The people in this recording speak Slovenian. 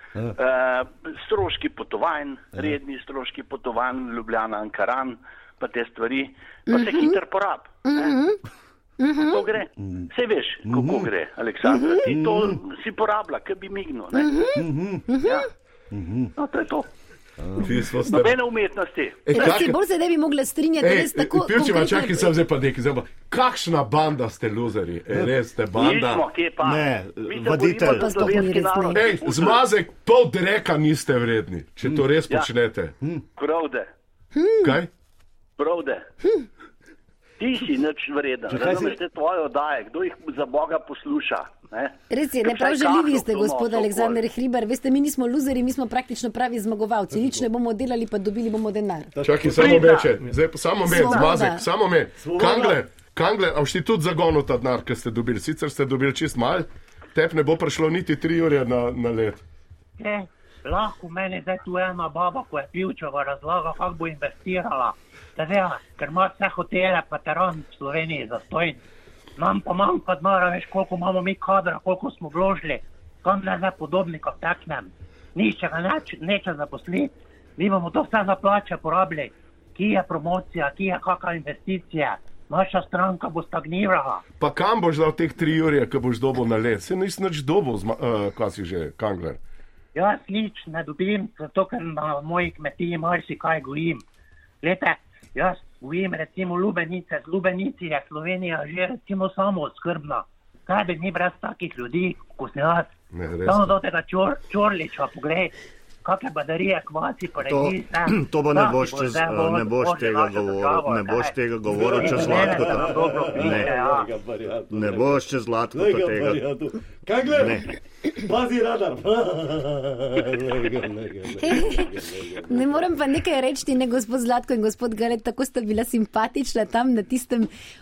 Uh, stroški potovanj, redni stroški potovanj, Ljubljana, Ankaran, pa te stvari, pa se Mhm. hitro porab. To gre. Vse veš, kako gre, Aleksandra. Ti Mhm. to si porabila, ki bi mignil. ne? Ja. No, to je to. Vi smo stari. Nobene umetnosti. E, Res kak- je, bolj se ne bi mogla strinjati, Ej, res tako. Pivčeva, konkretne- čakaj, sem zdaj pa neki, zdaj pa. Kakšna banda ste luzeri, E, res ste Nismo, banda. kje pa. Ne, Mi se vaditelj. borimo za Pa sploh ni slovenski res, ne. narod. Ej, Pušča, zmazek, pol dreka niste vredni, če Hmm, to ja. res počnete. Krovde, Kaj? krovde. Hm. Ti si nič vreden, razumete te tvoje oddaje, kdo jih za Boga posluša. Ne? Res je, Ker ne prav vsaj želivi kakšno ste, to gospod noč Aleksandr okoli. Hribar. Veste, mi nismo luzeri, mi smo praktično pravi zmagovalci. Nič ne bomo delali, pa dobili bomo denar. Čakaj, samo meče, zdaj pa samo me, Svoboda. zmazek, samo me. Kangler, kangler, a boš ti tudi zagonil ta denar, ki ste dobili, sicer ste dobili čist mal, tep ne bo prišlo niti tri ure na, na let. Ne, E, lahko meni zdaj tu ena baba, ko je pivčeva razlaga, kako bo investirala. Da vela, ker ima vse hotele, pa teran v Sloveniji zastojen. Nam pa manjka denarja, veš koliko imamo mi kadra, koliko smo vložili. Kam ne zdaj podobnika teknem. Nišče ga neč, neče zaposliti. Mi bomo to vse za plače porabili. Kje je promocija, kje je kakšna investicija. Naša stranka bo stagnirala. Pa kam boš dal teh tri ure, ki boš dobil na let? Se nisi nič dobil, zma, uh, kaj si že, kangler. Jaz Ja, nič ne dobim, zato ker na moji kmetiji marsikaj gojim. Lete, jaz gojim recimo lubenice, z lubenici je Slovenija že recimo samo oskrbna. Kaj bi mi brez takih ljudi, kot sem jaz? Ne, res Samo ne. do tega čor, čorliča, poglej, kakšne baterije, kvasi, To, poredi. to Ja, pa ne boš, čez, eh, ne boš tega govoril, ne boš tega govoril čez Ne, lahko. ne, ne, dobro, Ne. piše, ja. Ne boš čez lahko Glej ga, tega. Marjadu. Kaj gledaš? Ne. Pazi radar. Glej ga, glej ga, glej ga. Ne morem pa nekaj reči, ne gospod Zlatko in gospod Galet, tako sta bila simpatična tam na tistem.